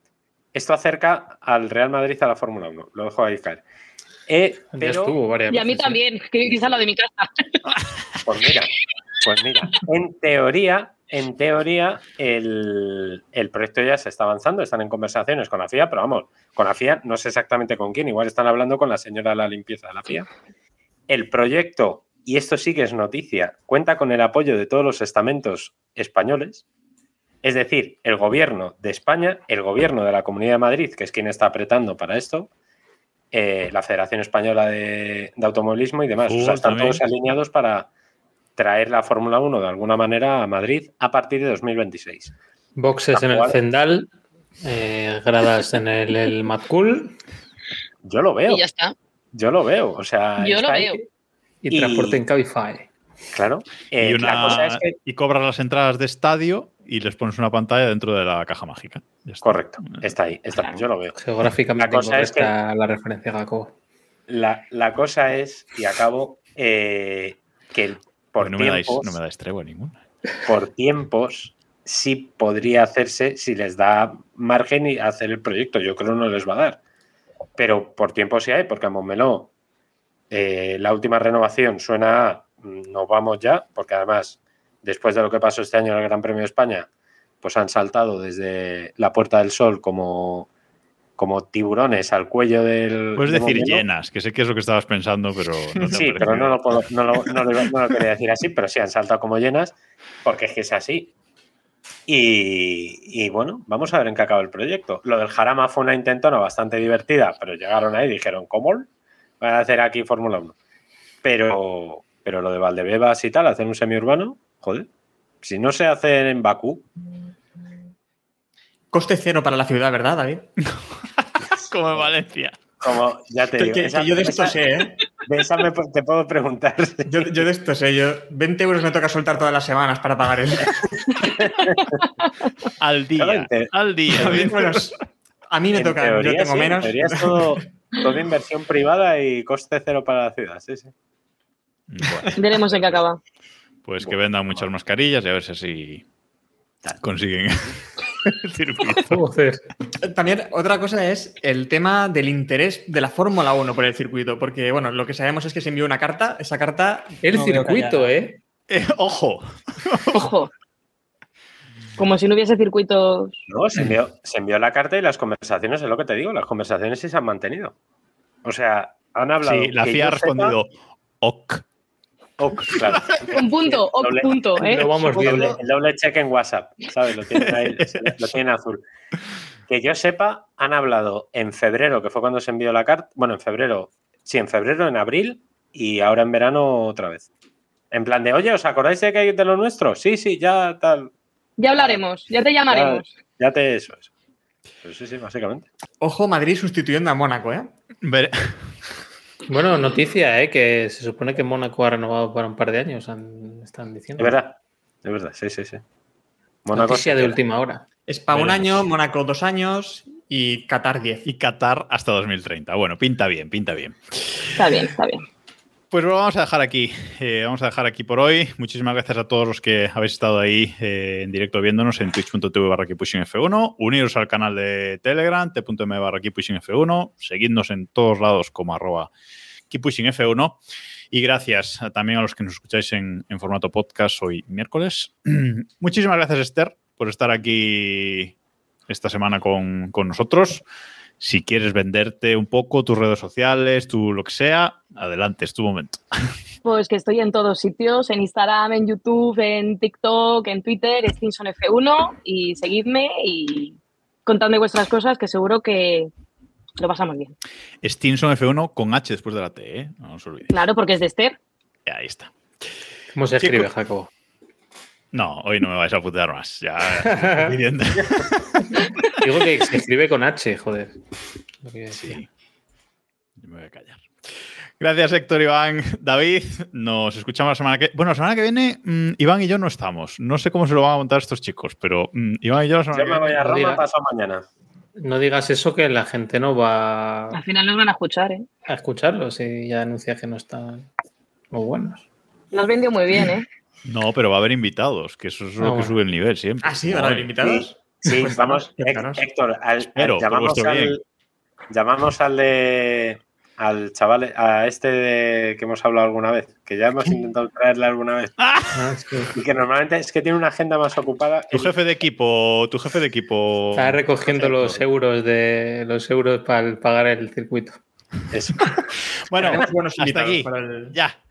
Esto acerca al Real Madrid a la Fórmula 1. Lo dejo ahí caer. Eh, Ya pero, estuvo varias Y a mí veces, también, que vivís al lado de mi casa. pues mira, pues mira, en teoría, en teoría, el, el proyecto ya se está avanzando, están en conversaciones con la FIA, pero vamos, con la FIA no sé exactamente con quién, igual están hablando con la señora de la limpieza de la FIA. El proyecto, y esto sí que es noticia, cuenta con el apoyo de todos los estamentos españoles, es decir, el gobierno de España, el gobierno de la Comunidad de Madrid, que es quien está apretando para esto, eh, la Federación Española de, de Automovilismo y demás. o sea, están también. todos alineados para traer la Fórmula 1 de alguna manera a Madrid a partir de 2026. Boxes en el. Zendal, eh, gradas en el, el Matkul Yo lo veo, Y ya está. yo lo veo. O sea, Yo lo veo. y, Y- transporte en Cabify. Claro. Eh, y, una- La cosa es que, y cobras las entradas de estadio y les pones una pantalla dentro de la caja mágica. Está. correcto, está ahí, está, yo lo veo. Geográficamente La cosa es la referencia a Jacobo. La, la cosa es, y acabo, eh, que el- por, no, me dais, tiempos, no me dais tregua ninguna. por tiempos sí podría hacerse si les da margen y hacer el proyecto. Yo creo que no les va a dar. Pero por tiempo sí hay, porque a Montmeló eh, la última renovación suena a mm, nos vamos ya, porque además, después de lo que pasó este año en el Gran Premio de España, pues han saltado desde la Puerta del Sol como, como tiburones al cuello del. Puedes de decir llenas, que sé que es lo que estabas pensando, pero no te ha Sí, pero no lo, puedo- no, lo, no lo- no lo quería decir así, pero sí han saltado como llenas, porque es que es así. Y, y bueno, vamos a ver en qué acaba el proyecto. Lo del Jarama fue una intentona bastante divertida, pero llegaron ahí y dijeron, ¿cómo van a hacer aquí Fórmula 1? Pero, pero lo de Valdebebas y tal, hacer un semiurbano, joder, si no se hace en Bakú, Coste cero para la ciudad, ¿verdad, David? Como en Valencia. como ya te digo, que- esa- que yo de esto esa- sé, ¿eh? de esa me po- te puedo preguntar. Yo, yo de esto sé, yo 20 euros me toca soltar todas las semanas para pagar el... Al día. Al día. A mí, bueno, a mí me En toca, teoría, yo tengo sí, menos. En teoría es todo, todo inversión privada y coste cero para la ciudad. Sí, sí. Bueno, Veremos en qué acaba. Pues que vendan muchas mascarillas y a ver si así consiguen el circuito. También otra cosa es el tema del interés de la Fórmula 1 por el circuito, porque bueno, lo que sabemos es que se envió una carta, esa carta... El no circuito, ¿eh? Eh, ojo, Ojo. Como si no hubiese circuitos. No, se envió, se envió la carta y las conversaciones, es lo que te digo, las conversaciones sí se han mantenido. O sea, han hablado. sí, la FIA ha sepa- respondido ok. Ok, claro. Con punto, o Doble- punto, ¿eh? Lo vamos El doble, viendo. el doble check en WhatsApp, ¿sabes? Lo tienen ahí, lo tienen azul. Que yo sepa, han hablado en febrero, que fue cuando se envió la carta. Bueno, en febrero, sí, en febrero, en abril y ahora en verano otra vez. En plan de, oye, ¿os acordáis de que hay de lo nuestro? Sí, sí, ya tal. Ya hablaremos, ya te llamaremos. Ya te eso, eso. Pero sí, sí, básicamente. Ojo, Madrid sustituyendo a Mónaco, ¿eh? Ver- Bueno, noticia, ¿eh? Que se supone que Mónaco ha renovado para un par de años, han- están diciendo. Es verdad, es verdad, sí, sí, sí. Mónaco Noticia de queda. última hora. Es para un año, Mónaco dos años y Qatar 10. Y Qatar hasta 2030. Bueno, pinta bien, pinta bien. Está bien, está bien. Pues lo vamos a dejar aquí. Eh, vamos a dejar aquí por hoy. Muchísimas gracias a todos los que habéis estado ahí eh, en directo viéndonos en twitch.tv barra F1. Uniros al canal de Telegram, t.m barra F1. Seguidnos en todos lados como arroba F1. Y gracias también a los que nos escucháis en, en formato podcast hoy miércoles. Muchísimas gracias, Esther, por estar aquí esta semana con, con nosotros. Si quieres venderte un poco tus redes sociales, tu lo que sea, adelante, es tu momento. Pues que estoy en todos sitios, en Instagram, en YouTube, en TikTok, en Twitter, Stinson F1 y seguidme y contadme vuestras cosas que seguro que lo pasamos bien. Stinson F1 con H después de la T, ¿eh? No os olvidéis. Claro, porque es de Esther. Ahí está. ¿Cómo se escribe. Jacobo? No, hoy no me vais a putear más. Ya. suficiente. Digo que se escribe con H, joder. Lo que decía. Sí. Yo me voy a callar. Gracias, Héctor, Iván, David. Nos escuchamos la semana que Bueno, la semana que viene, mm, Iván y yo no estamos. No sé cómo se lo van a montar estos chicos, pero mm, Iván y yo la semana Yo que me voy viene. a Roma diga. pasado mañana. No digas eso que la gente no va Al final nos van a escuchar, ¿eh? a escucharlo si ya anuncia que no están muy buenos. Nos vendió muy bien, ¿eh? No, pero va a haber invitados, que eso es lo Ah, que sube el nivel siempre. Ah, sí, van a haber invitados. Sí, Pues vamos. Héctor, al- Espero, llamamos, al, llamamos al de al chaval, a este de- que hemos hablado alguna vez, que ya hemos intentado traerle alguna vez, Ah, sí. y que normalmente es que tiene una agenda más ocupada. Tu jefe de equipo, tu jefe de equipo. Está recogiendo los euros de los euros para pagar el circuito. Eso. Bueno, hasta aquí. para el- Ya.